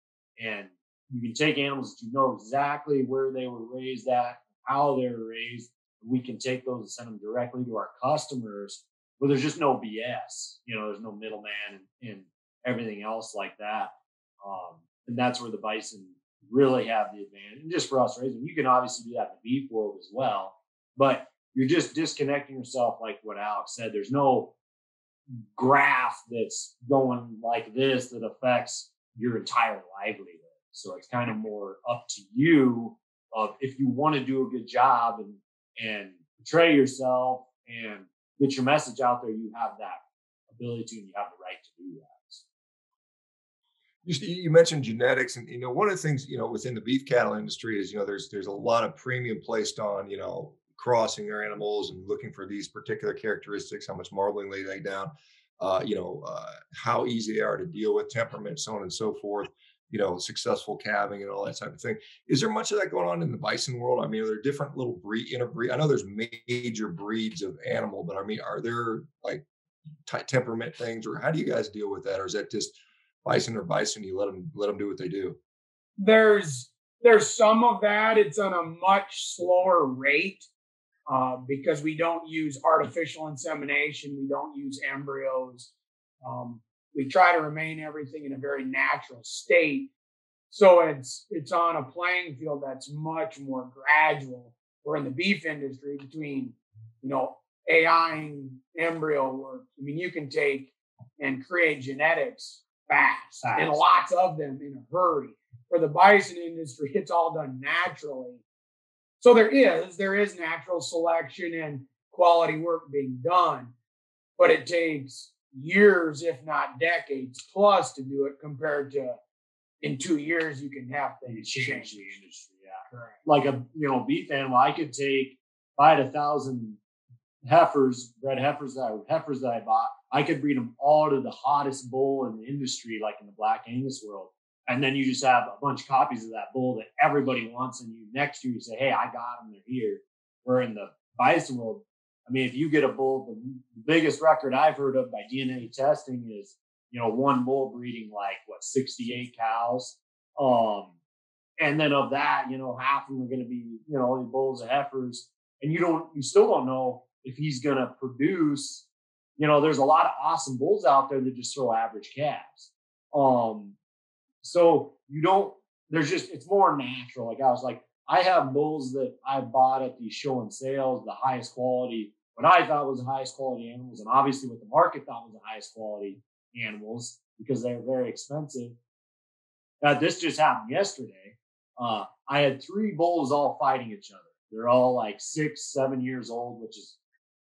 and, and you can take animals that you know exactly where they were raised at, how they were raised. We can take those and send them directly to our customers where there's just no BS. You know, there's no middleman and, and everything else like that. Um, and that's where the bison really have the advantage. And just for us raising, you can obviously do that in the beef world as well, but you're just disconnecting yourself, like what Alex said. There's no graph that's going like this that affects your entire livelihood. So it's kind of more up to you of if you want to do a good job and and portray yourself and get your message out there, you have that ability to and you have the right to do that. You, mentioned genetics, and you know one of the things you know within the beef cattle industry is you know there's there's a lot of premium placed on you know crossing their animals and looking for these particular characteristics, how much marbling they lay down, uh, you know uh, how easy they are to deal with, temperament, so on and so forth. You know, successful calving and all that type of thing. Is there much of that going on in the bison world? I mean, are there different little breeds in a breed, interbreed? I know there's major breeds of animal, but I mean, are there like t- temperament things, or how do you guys deal with that, or is that just bison or bison, you let them let them do what they do. There's there's some of that. It's on a much slower rate uh, because we don't use artificial insemination. We don't use embryos. Um, we try to remain everything in a very natural state. So it's it's on a playing field that's much more gradual. We're in the beef industry between, you know, AI and embryo work. I mean, you can take and create genetics fast, fast, and lots of them in a hurry. For the bison industry, it's all done naturally. So there is there is natural selection and quality work being done, but it takes years, if not decades plus, to do it compared to in two years you can have things change, change the industry. Yeah, Correct. like a you know beef animal, I could take if I had a thousand heifers, bred heifers that heifers that I bought, I could breed them all to the hottest bull in the industry, like in the Black Angus world. And then you just have a bunch of copies of that bull that everybody wants, and you next year you say, "Hey, I got them. They're here." We're in the bison world, I mean, if you get a bull, the biggest record I've heard of by DNA testing is, you know, one bull breeding like what 68 cows. Um, and then of that, you know, half of them are going to be, you know, bulls and heifers, and you don't, you still don't know if he's going to produce you know, there's a lot of awesome bulls out there that just throw average calves. Um, so you don't, there's just, it's more natural. Like I was like, I have bulls that I bought at these show and sales, the highest quality, what I thought was the highest quality animals, and obviously what the market thought was the highest quality animals because they're very expensive. Uh, this just happened yesterday. Uh, I had three bulls all fighting each other. They're all like six, seven years old, which is